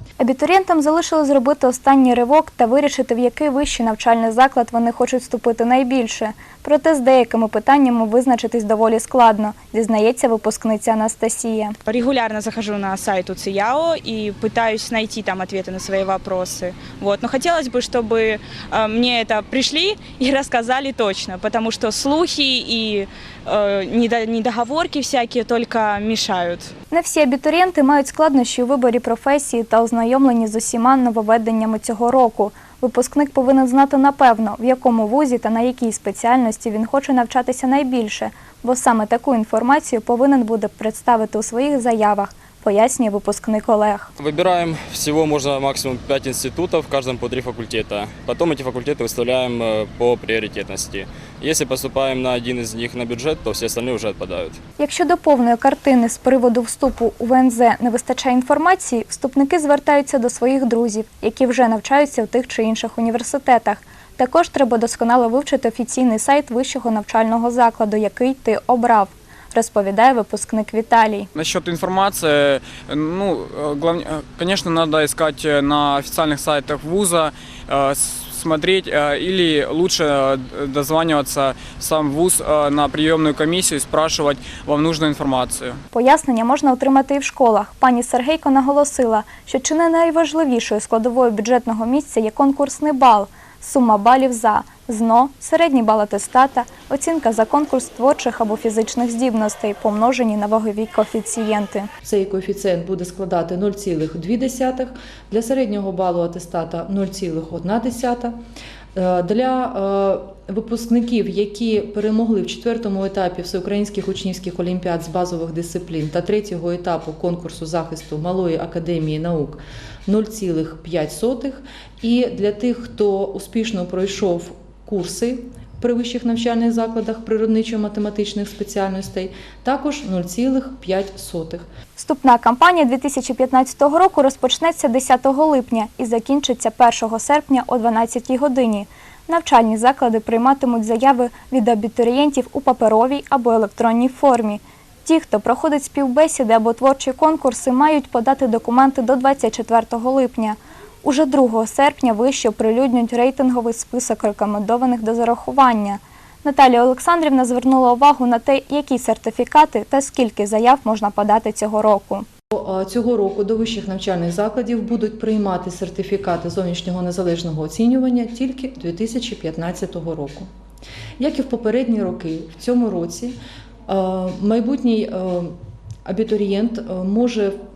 Абітурієнтам залишили зробити останній ривок та вирішити, в який вищий навчальний заклад вони хочуть вступити найбільше. Проте з деякими питаннями визначитись доволі складно, дізнається випускниця Анастасія. Регулярно захожу на сайт УЦИЯО і питаюсь знайти там відповіді на свої питання. Вот. Но хотілося б, щоб э, мені це прийшли і розказали точно, тому що слухи і недоговорки всякие только мешают. Не всі абітурієнти мають складнощі у виборі професії та ознайомлені з усіма нововведеннями цього року. Випускник повинен знати напевно, в якому вузі та на якій спеціальності він хоче навчатися найбільше, бо саме таку інформацію повинен буде представити у своїх заявах, пояснює выпускник Олег. Вибираємо всього можна максимум 5 інститутів, в каждом по 3 факультета. Потом эти факультети виставляємо э, по пріоритетності. Якщо поступаємо на один из них на бюджет, то всі остальные вже відпадають. Якщо до повної картини з приводу вступу у ВНЗ не вистачає інформації, вступники звертаються до своїх друзів, які вже навчаються в тих чи інших університетах. Також треба досконало вивчити офіційний сайт вищого навчального закладу, який ти обрав розповідає випускник Віталій. Насчет інформації, ну звісно, треба шукати на офіційних сайтах вуза. Е, смотреть е, или лучше е, дозваниваться в сам вуз на прийомну комісію, спрашивать вам нужну інформацію. Пояснення можна отримати і в школах. Пані Сергейко наголосила, що чи не найважливішою складовою бюджетного місця є конкурсний бал, сума балів за. ЗНО, середній бал атестата, оцінка за конкурс творчих або фізичних здібностей, помножені на вагові коефіцієнти. Цей коефіцієнт буде складати 0,2, для середнього балу атестата 0,1. Е, Для е, випускників, які перемогли в четвертому етапі всеукраїнських учнівських олімпіад з базових дисциплін та третього етапу конкурсу захисту Малої академії наук 0,5. І для тих, хто успішно пройшов курси при вищих навчальних закладах природничо-математичних спеціальностей, також 0,5. Вступна кампанія 2015 року розпочнеться 10 липня і закінчиться 1 серпня о 12 годині. Навчальні заклади прийматимуть заяви від абітурієнтів у паперовій або електронній формі. Ті, хто проходить співбесіди або творчі конкурси, мають подати документи до 24 липня. Уже 2 серпня вище оприлюднюють рейтинговий список рекомендованих до зарахування. Наталія Олександрівна звернула увагу на те, які сертифікати та скільки заяв можна подати цього року. Цього року до вищих навчальних закладів будуть приймати сертифікати зовнішнього незалежного оцінювання тільки 2015 року. Як і в попередні роки, в цьому році е, майбутній е, абітурієнт е, може